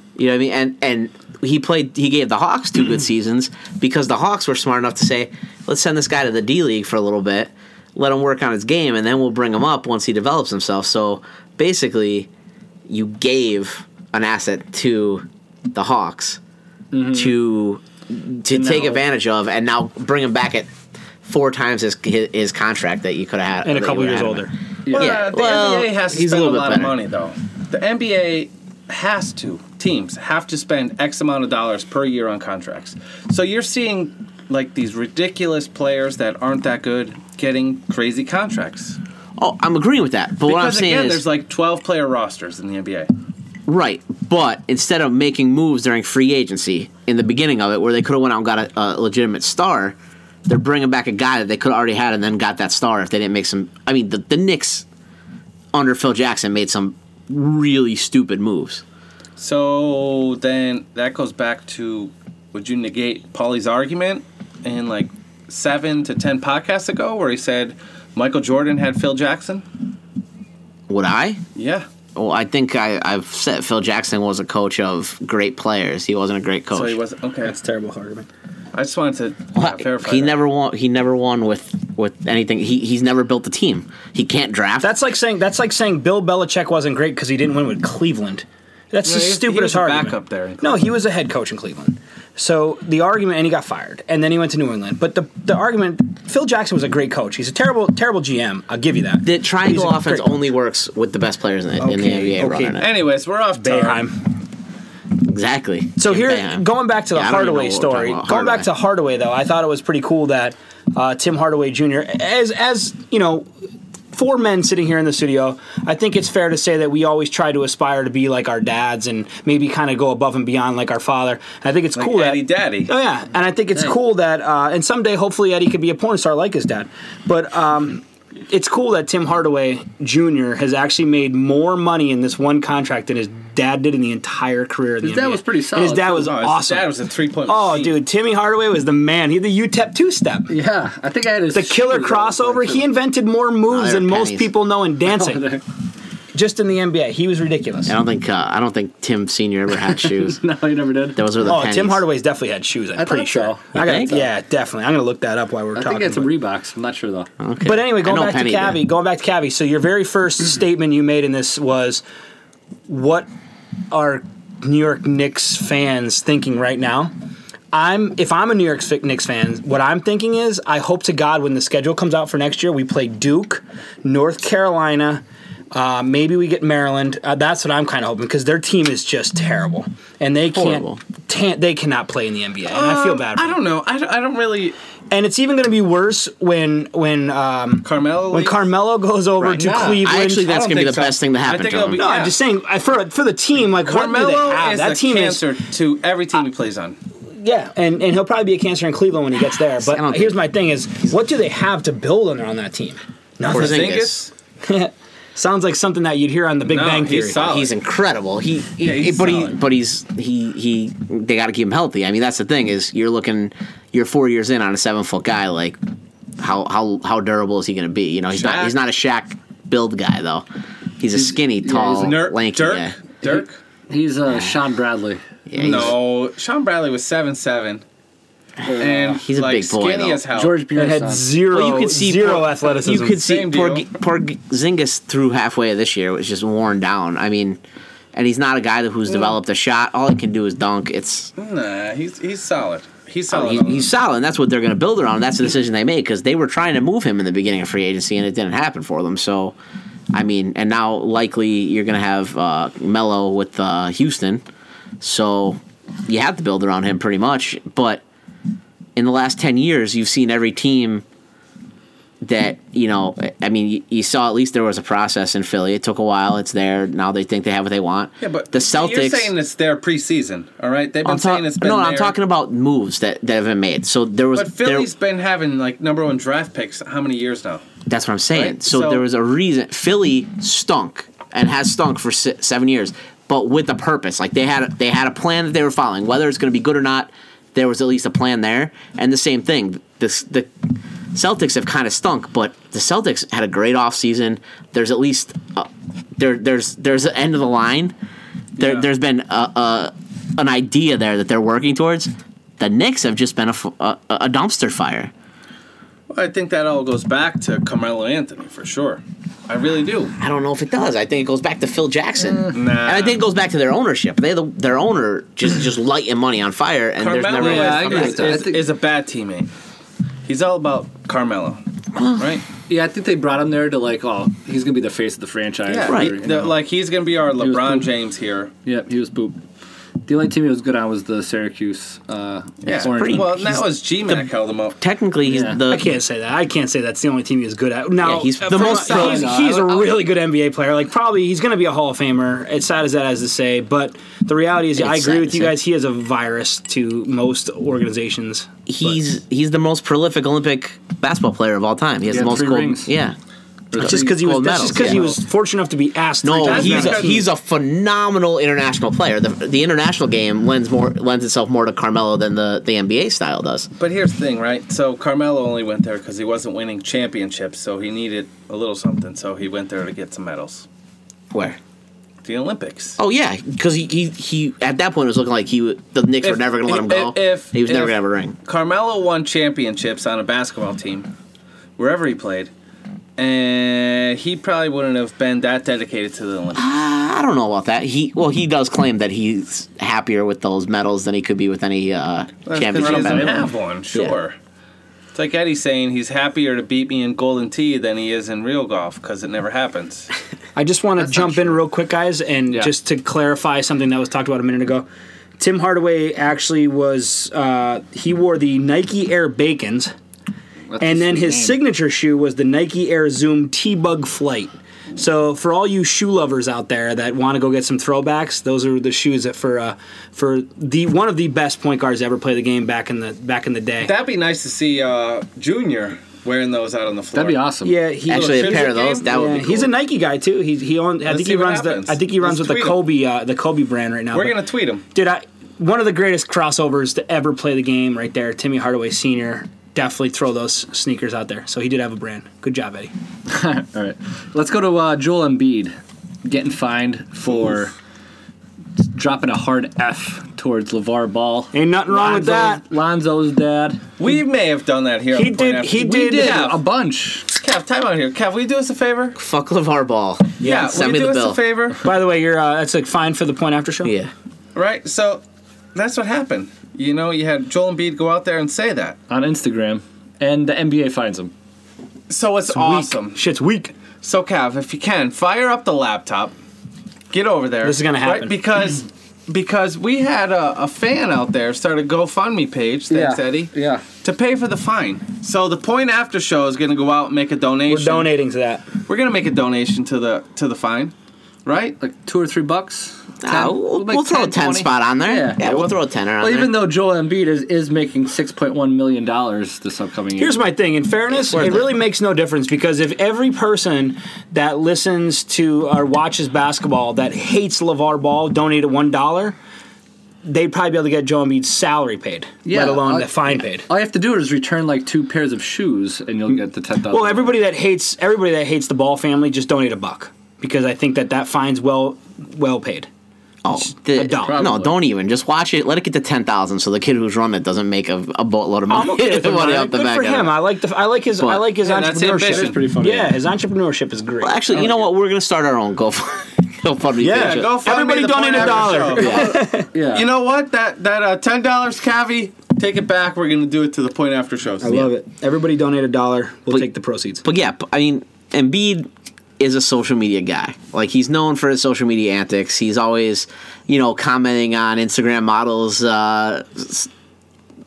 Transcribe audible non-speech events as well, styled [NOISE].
You know what I mean? And and he played. He gave the Hawks two [CLEARS THROAT] good seasons because the Hawks were smart enough to say, "Let's send this guy to the D League for a little bit, let him work on his game, and then we'll bring him up once he develops himself." So basically, you gave an asset to the Hawks Mm-hmm. to to take now- advantage of, and now bring him back at four times his his, his contract that you could have had, And a that you couple would've years had him older. at. Well, Yeah, the well, NBA has to he's a spend a, little bit lot better. of money, though. The NBA has to. Teams have to spend X amount of dollars per year on contracts. So you're seeing like these ridiculous players that aren't that good getting crazy contracts. Oh, I'm agreeing with that, but what I'm Because saying again, is there's like 12 player rosters in the NBA. Right, but instead of making moves during free agency in the beginning of it, where they could have went out and got a, a legitimate star, they're bringing back a guy that they could have already had and then got that star if they didn't make some. I mean, the, the Knicks under Phil Jackson made some really stupid moves. So then that goes back to would you negate Paulie's argument in like seven to 10 podcasts ago where he said Michael Jordan had Phil Jackson? Would I? Yeah. Well, I think I, I've said Phil Jackson was a coach of great players. He wasn't a great coach. So Oh, he wasn't. Okay. That's terrible argument. I just wanted to Well, verify. he that. never won. He never won with with anything. He he's never built a team. He can't draft. That's like saying that's like saying Bill Belichick wasn't great because he didn't win with Cleveland. That's No, the he was- he stupidest was a argument. backup there in No, Cleveland. he was a head coach in Cleveland. So the argument, and he got fired, and then he went to New England. But the, the argument, Phil Jackson was a great coach. He's a terrible terrible GM. I'll give you that. the triangle He's a offense great- only works with the best players in the, in the Okay, NBA. okay. running it. Anyways, we're off target. Bayheim. Exactly. So here, Bam. going back to the Yeah, I don't even know Hardaway what we're story, talking about. going back to Hardaway. Hardaway though, I thought it was pretty cool that uh, Tim Hardaway Jr. as as you know, four men sitting here in the studio. I think it's fair to say that we always try to aspire to be like our dads and maybe kind of go above and beyond like our father. I think it's Like cool Eddie that Daddy. Oh yeah, and I think it's cool that, uh, and someday hopefully Eddie could be a porn star like his dad. But um, it's cool that Tim Hardaway Jr. has actually made more money in this one contract than his dad did in the entire career. Of the His dad NBA. was pretty And his solid, dad too. was No, Oh, his awesome. dad was a three-point Oh, machine. dude, Timmy Hardaway was the man. He had the UTEP two step. Yeah, I think I had his The killer shoes on crossover. too. He invented more moves they're than most pennies. people know in dancing. Just in the NBA, he was ridiculous. I don't think uh, I don't think Tim Senior ever [LAUGHS] had shoes. [LAUGHS] no, he never did. Those were the Oh, pennies. Tim Hardaway's definitely had shoes. I'm I pretty thought sure. so. You I got think? yeah, definitely. I'm gonna look that up while we're I talking. think it's a but- Reeboks. I'm not sure though. Okay. But anyway, I going know back to Penny Cavi, did. Mm-hmm. going back to Cavi. So your very first statement you made in this was, "What are New York Knicks fans thinking right now?" I'm if I'm a New York fi- Knicks fan, what I'm thinking is, I hope to God when the schedule comes out for next year, we play Duke, North Carolina. Uh, maybe we get Maryland. Uh, that's what I'm kind of hoping because their team is just terrible, and they can't, Horrible. can't they cannot play in the NBA. And I feel Um, bad. For I them. don't know. I don't, I don't really. and it's even going to be worse when when um, Carmelo when leaves? Carmelo goes over Right. to Nah. Cleveland. I actually I that's don't gonna be the think so. best thing to I happen think to it'll him. be- no, I'm yeah. just saying I- for for the team like what do Carmelo they have? is that the team cancer is to every team he plays on. yeah, and and he'll probably be a cancer in Cleveland when he gets there. [LAUGHS] I don't But think- here's my thing: is what do they have to build on on that team? Nothing. Porzingis. Porzingis, [LAUGHS] Sounds like something that you'd hear on The Big No, Bang he's Theory. solid. He's incredible. He, he- Yeah, he's but he, solid. but he's he he. They got to keep him healthy. I mean, that's the thing is you're looking, you're four years in on a seven foot guy. Like, how how how durable is he going to be? You know, he's Shaq. not he's not a Shaq build guy though. He's a skinny, tall, Ner- lanky guy. Dirk. Dirk. He's uh, Sean Bradley. Yeah, he's- no, Sean Bradley was seven seven, and He's a like, big boy, skinny though. as hell. George It Beard's Oh, had son. zero Well, you could see zero Por- athleticism. You could see Same poor, deal. poor Zingas through halfway of this year was just worn down. I mean, and he's not a guy that who's developed a shot. All he can do is dunk. It's Nah, he's he's solid. He's Oh, solid. he's, he's solid. And that's what they're going to build around. That's the decision they made because they were trying to move him in the beginning of free agency, and it didn't happen for them. So, I mean, and now likely you're going to have uh, Melo with uh, Houston. So you have to build around him pretty much. But in the last ten years, you've seen every team that you know. I mean, you, you saw at least there was a process in Philly. It took a while. It's there now. They think they have what they want. yeah, but the Celtics. You're saying it's their preseason, all right? They've been I'm ta- saying it's been no, there. I'm talking about moves that, that have been made. So there was But there- Philly's been having like number one draft picks how many years now? That's what I'm saying. Right? So, So- there was a reason. Philly stunk and has stunk for si- seven years, but with a purpose. Like they had a, they had a plan that they were following. Whether it's going to be good or not, there was at least a plan there. And the same thing. This the Celtics have kind of stunk, but the Celtics had a great offseason. There's at least uh, there there's there's an end of the line. There Yeah. there's been a, a an idea there that they're working towards. The Knicks have just been a f a a a dumpster fire. Well, I think that all goes back to Carmelo Anthony for sure. I really do. I don't know if it does. I think it goes back to Phil Jackson, and nah. I think it goes back to their ownership. They the, their owner [CLEARS THROAT] just just lighting money on fire, and there's Carmelo never yeah, I a agree back with to that. it. is, is, is a bad teammate. He's all about Carmelo, right? Yeah, I think they brought him there to like, oh, he's gonna be the face of the franchise. Yeah, Right. Or, you The- know. like he's gonna be our was LeBron poop. James here. yeah, he was poop. The only team he was good on was the Syracuse. Uh, Yeah, Orange pretty- Bowl. well, that was G Mac held him up. Technically, he's Yeah. the I can't say that. I can't say that's the only team he's good at. Now Um, Yeah, he's uh, the from most a- pro- He's, No, he's a really good NBA player. Like probably he's going to be a Hall of Famer. As sad as that is to say, but the reality is, It's I agree sad with to you say. guys. He is a virus to most organizations. he's he's the most prolific Olympic basketball player of all time. He has Yeah, the most three gold. rings. Yeah, That's just because he was. Gold That's medals, just because he yeah. was fortunate enough to be asked. three no, times. That's he's a, because- he's a phenomenal international player. The, the international game lends more lends itself more to Carmelo than the, the NBA style does. But here's the thing, right? So Carmelo only went there because he wasn't winning championships, so he needed a little something. So he went there to get some medals. Where? The Olympics. Oh yeah, because he, he he at that point it was looking like he w- the Knicks were If- never going to let him if- go. if- he was never going if- to have a ring. Carmelo won championships on a basketball team, wherever he played, and he probably wouldn't have been that dedicated to the Olympics. I don't know about that. He well, he does claim that he's happier with those medals than he could be with any uh, That's 'cause championship he doesn't medal. have one, sure. It's like Eddie saying he's happier to beat me in Golden Tee than he is in real golf because it never happens. I just want to jump in real quick, guys, and Yeah. just to clarify something that was talked about a minute ago. Tim Hardaway actually was uh, he wore the Nike Air Bacon's, That's and a then sweet his name. signature shoe was the Nike Air Zoom T Bug Flight. So for all you shoe lovers out there that want to go get some throwbacks, those are the shoes that for uh, for the one of the best point guards to ever play the game back in the back in the day. That'd be nice to see uh, Junior wearing those out on the floor. That'd be awesome. yeah, he Actually, a Little pair of trivia those game? that would yeah, be cool. he's a Nike guy too. He he owns. I Let's think see he what runs happens. the I think he runs with Let's the tweet him. Kobe uh, the Kobe brand right now. We're but- gonna tweet him. Dude, I one of the greatest crossovers to ever play the game, right there. Timmy Hardaway Senior. Definitely throw those sneakers out there. So he did have a brand. Good job, Eddie. [LAUGHS] All right, let's go to uh, Joel Embiid getting fined for dropping a hard F towards Levar Ball. Ain't nothing wrong with that. Lonzo's dad. We may have done that here. He on Point did- After. he We did- Yeah, a Cav, bunch. Cav, time out here. Cav, will you do us a favor? Fuck LeVar Ball. Yeah, will send you me do the us bill. a favor? By the way, you're uh, that's like fine for the point after show. Yeah, Right? So that's what happened. You know, you had Joel Embiid go out there and say that. on Instagram, and the NBA finds him. So it's, awesome. Shit's weak. So Cav, if you can, fire up the laptop. Get over there. This is gonna happen. Right? Because because we had a, a fan out there start a GoFundMe page. Thanks, yeah. Eddie. Yeah. To pay for the fine. So the point after show is going to go out and make a donation. We're donating to that. We're going to make a donation to the to the fine, right? Like two or three bucks. Ah, we'll, Like we'll throw a 10 20. spot on there. Yeah. Yeah, we'll, throw a 10 on Well, there. even though Joel Embiid is, is making six point one million dollars this upcoming year. Here's my thing. In fairness, worth it it. really makes no difference because if every person that listens to or watches basketball that hates LeVar Ball donated one dollar, they'd probably be able to get Joe Embiid's salary paid, Yeah, let alone uh, I- the fine paid. All you have to do is return like two pairs of shoes, and you'll get the ten thousand. Well, everybody that hates everybody that hates the Ball family just donate a buck because I think that that fine's well well paid. Oh, the- a no, dollar. Probably. don't even. Just watch it. Let it get to 10,000 so the kid who's running it doesn't make a, a boatload of money. [LAUGHS] money out the Good back for end of him. it. I like the I like his I But- like his Yeah, that's entrepreneurship. ambition. That is pretty funny. Yeah, his entrepreneurship is great. Well, actually, you know what? We're going to start our own GoFundMe. [LAUGHS] GoFundMe Yeah, page. GoFundMe Everybody the point donate a after dollar. show. yeah. You know what? That that uh, ten dollars, Cavi. Take it back. We're gonna do it to the point after shows. I love it. Everybody donate a dollar. We'll take the proceeds. But yeah, I mean, Embiid is a social media guy. Like he's known for his social media antics. He's always, you know, commenting on Instagram models' uh, s-